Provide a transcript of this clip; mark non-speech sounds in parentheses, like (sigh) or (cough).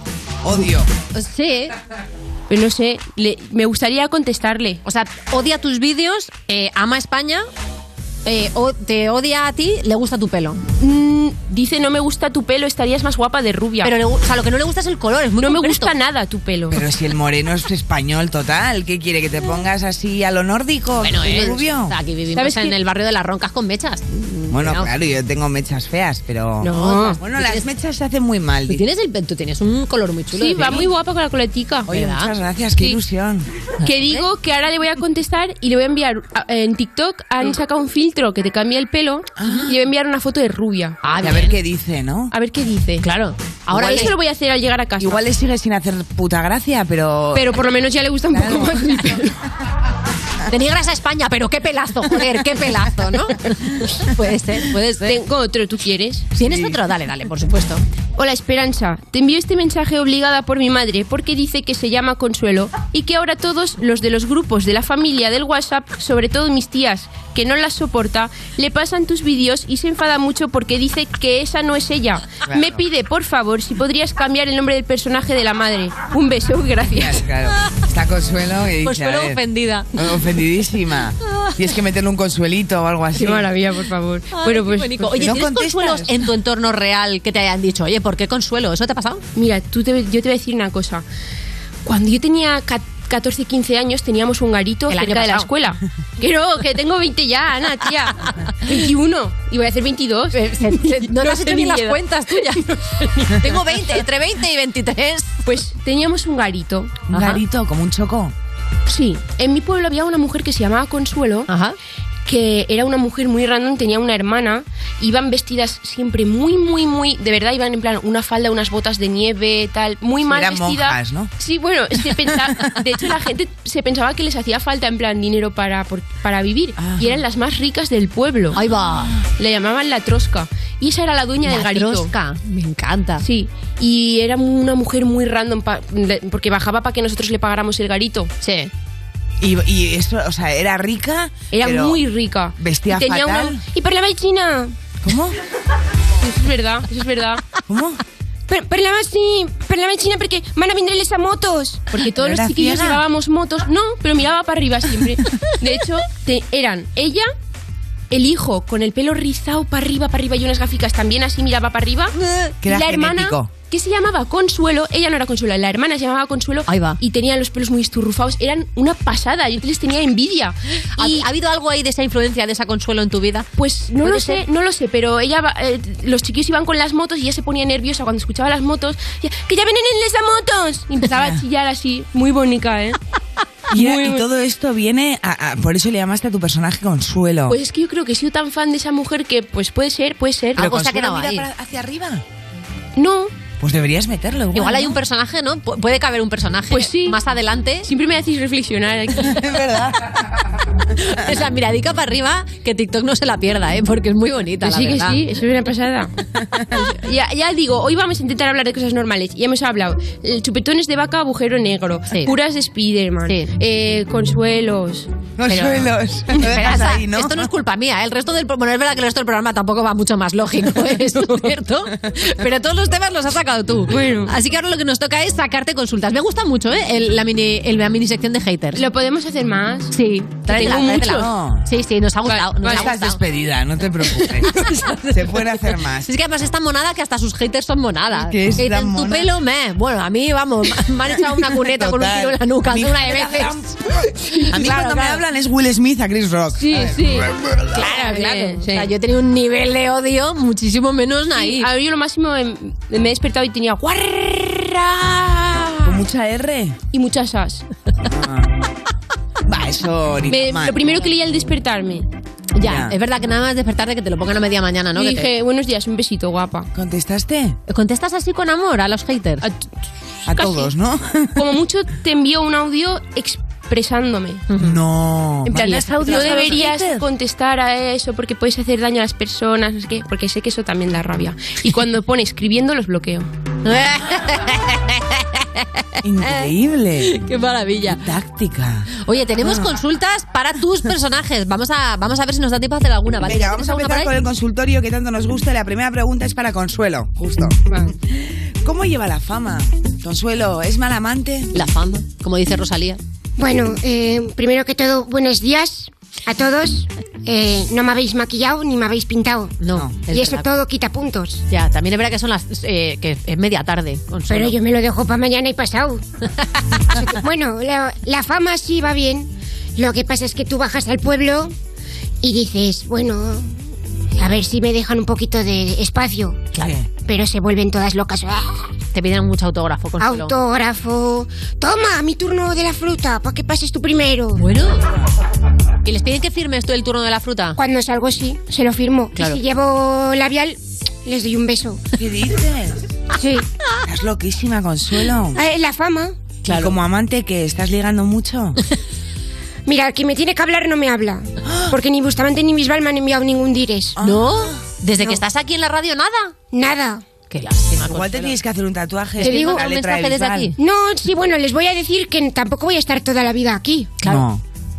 odio. Sí. Pero no sé, le- me gustaría contestarle. O sea, odia tus vídeos, eh, ama España, eh, o- te odia a ti, le gusta tu pelo. Mm, dice, no me gusta tu pelo, estarías más guapa de rubia. Pero le gu- o sea, lo que no le gusta es el color, es muy no me concreto. gusta nada tu pelo. Pero si el moreno es español total, ¿qué quiere? ¿Que te pongas así a lo nórdico? Bueno, ¿Soy eh, rubio? o sea, aquí vivimos ¿Sabes en qué? el barrio de las roncas con mechas. Bueno, No. claro, yo tengo mechas feas, pero... No. Bueno, las mechas se hacen muy mal. Tú dice. tienes, el, pe- tú tienes un color muy chulo. Sí, de va pelo. muy guapa con la coletica. Oye, ¿verdad? muchas gracias, qué Sí. ilusión. Que digo que ahora le voy a contestar y le voy a enviar a- en TikTok han sacado un filtro que te cambia el pelo y le voy a enviar una foto de rubia. Ah, Y a bien. ver qué dice, ¿no? A ver qué dice. Claro. Ahora Ahora es eso lo voy a hacer al llegar a casa. Igual le sigue sin hacer puta gracia, pero... Pero por lo menos ya le gusta un poco más mi pelo. Denigras a España, pero qué pelazo, joder, qué pelazo, ¿no? (laughs) puede ser, puede ser. Tengo otro, ¿tú quieres? ¿Tienes otro? Dale, dale, (laughs) por supuesto. Hola Esperanza, te envío este mensaje obligada por mi madre porque dice que se llama Consuelo y que ahora todos los de los grupos de la familia del WhatsApp, sobre todo mis tías, que no las soporta, le pasan tus vídeos y se enfada mucho porque dice que esa no es ella. Claro. Me pide, por favor, si podrías cambiar el nombre del personaje de la madre. Un beso, gracias. Claro, está Consuelo y dice, Pues Consuelo a ver, ofendida. Ofendidísima. Tienes que meterle un consuelito o algo así. Qué maravilla, por favor. bueno, pues, Oye, pues, ¿no ¿tienes contestas? consuelos en tu entorno real que te hayan dicho, oye, ¿por qué consuelo? ¿Eso te ha pasado? Mira, tú te- yo te voy a decir una cosa. Cuando yo tenía ca- 14, 15 años teníamos un garito El año cerca de la pasado. (laughs) escuela. Que no, que tengo 20 ya, Ana, tía. 21. Y voy a hacer 22. Pues, (laughs) No, te has sé hecho ni ni las edad. (laughs) cuentas tuyas. Tengo 20, entre 20 y 23. Pues teníamos un garito. Un Ajá. garito, como un choco. Sí, en mi pueblo había una mujer que se llamaba Consuelo, Ajá. que era una mujer muy random, tenía una hermana, iban vestidas siempre muy, muy, muy, de verdad iban en plan una falda, unas botas de nieve, tal, muy mal eran vestida. monjas, ¿no? Sí, bueno, se pensa- de hecho la gente se pensaba que les hacía falta en plan dinero para, por- para vivir y eran las más ricas del pueblo. Ah. Ahí va. Le llamaban la trosca y esa era la dueña del La garito. trosca. Me encanta. Sí, y era una mujer muy random pa- le- porque bajaba para que nosotros le pagáramos el garito. Sí. Y, y eso, o sea, era rica. Era pero- muy rica. vestía y tenía fatal. Una... Y parlaba china. ¿Cómo? Eso es verdad, eso es verdad. ¿Cómo? Per parlaba así, parlaba china porque van a venderles a motos. Porque todos ¿No los era chiquillos ciega? llevábamos motos. No, pero miraba para arriba siempre. De hecho, te- eran ella, el hijo con el pelo rizado para arriba, para arriba y unas gaficas también así miraba para arriba. Que y era la hermana genético. que se llamaba Consuelo, ella no era Consuelo, la hermana se llamaba Consuelo y tenían los pelos muy esturrufados, eran una pasada, yo les tenía envidia. ¿Ha, habido algo ahí de esa influencia, de esa Consuelo en tu vida? Pues no ¿Puede lo sé, no lo sé, pero ella va- eh, los chiquillos iban con las motos y ella se ponía nerviosa cuando escuchaba las motos, decía, que ya vienen en esas motos. Y empezaba (laughs) a chillar así, muy bonita, ¿eh? Y, era- y todo esto viene a, a- Por eso le llamaste a tu personaje Consuelo. Pues es que yo creo que he sido tan fan de esa mujer que pues puede ser, puede ser. Pero Algo se ha Consuelo quedado mira ahí. hacia arriba? No. Pues deberías meterlo. Igual, Igual hay ¿no? un personaje, ¿no? Pu- puede caber un personaje pues sí. más adelante. Siempre me decís reflexionar (laughs) aquí. es verdad. Esa miradica para arriba, que TikTok no se la pierda, ¿eh? Porque es muy bonita, Que Pues sí, la que verdad. sí, es una pasada. (laughs) Ya, ya digo, hoy vamos a intentar hablar de cosas normales. Ya hemos hablado. eh, Chupetones de vaca, agujero negro. Curas de Spiderman. eh, consuelos. (laughs) Consuelos. Lo Pero dejas esa- ahí, ¿no? Esto no es culpa mía. ¿eh? El resto del, pro- bueno, es verdad que el resto del programa tampoco va mucho más lógico, (laughs) ¿eh? eso es cierto. Pero todos los temas los has sacado tú. Así que ahora lo que nos toca es sacarte consultas. Me gusta mucho ¿eh? El- la, mini, el- la mini sección de haters. ¿Lo podemos hacer más? Sí, tráetela, tengo tráetela. muchos. Sí, sí, nos ha gustado. nos No ha estás gustado. despedida, no te (laughs) preocupes. Se puede hacer más. Es que además es tan monada que hasta sus haters son monadas. ¿Qué es Que tan dicen, tu mona? pelo, me. Bueno, a mí, vamos, (laughs) me han echado una cuneta con un Total. tiro en la nuca Mi una de hija (laughs) veces. A mí Claro, cuando me claro. hablan es Will Smith a Chris Rock. Sí, A ver. sí. Claro, claro. O sea, yo he tenido un nivel de odio muchísimo menos ahí. a ver, yo lo máximo em, me, he despertado y tenía guarra. Con mucha R. Y muchas as. Va, eso ni Me- tan mal. lo primero que leí al despertarme. Ya, es verdad que nada más despertarte que te lo pongan a media mañana, ¿no? Y Que dije, te- buenos días, un besito, guapa. ¿Contestaste? ¿Contestas así con amor a los haters? A todos, ¿no? (laughs) Como mucho te envío un audio expresándome. No. En plan, María, no ¿estás a los deberías haters? contestar a eso porque puedes hacer daño a las personas, no sé qué, porque sé que eso también da rabia. Y cuando pone escribiendo, los (laughs) bloqueo. ¡Ah, Increíble. Qué maravilla. Táctica. (laughs) Oye, tenemos Ah. consultas para tus personajes. Vamos a, vamos a ver si nos da tiempo a hacer alguna, ¿vale? Venga, ¿Tienes vamos a alguna empezar por con ahí? el consultorio que tanto nos gusta. La primera pregunta es para Consuelo, justo. ¿Cómo lleva la fama? Consuelo, ¿es mal amante? La fama, como dice Rosalía. Bueno, eh, primero que todo, buenos días a todos. Eh, no me habéis maquillado ni me habéis pintado. No. Y eso verdad. todo quita puntos. Ya, también es verdad que son las. eh, que es media tarde. Consuelo. Pero yo me lo dejo para mañana y (laughs) pasado. Eso que- bueno, la, la fama sí va bien. Lo que pasa es que tú bajas al pueblo y dices, bueno, a ver si me dejan un poquito de espacio. Claro. Pero se vuelven todas locas. Te piden mucho autógrafo, Consuelo. (laughs) Autógrafo. Toma, mi turno de la fruta, para que pases tú primero. Bueno. ¿Y les piden que firmes tú el turno de la fruta? Cuando salgo, sí, se lo firmo. Claro. Y si llevo labial, les doy un beso. ¿Qué dices? Sí. Estás loquísima, Consuelo. Ah, La fama. Y como amante que estás ligando mucho. Mira, el que me tiene que hablar no me habla. Porque ni Bustamante ni Bisbal me han enviado ningún dires. Ah. ¿No? ¿Desde que estás aquí en la radio nada? Nada. (laughs) Qué lástima. Igual te tienes que hacer un tatuaje. este ¿Te digo con la letra de Bisbal. No, sí, bueno, les voy a decir que tampoco voy a estar toda la vida aquí. No.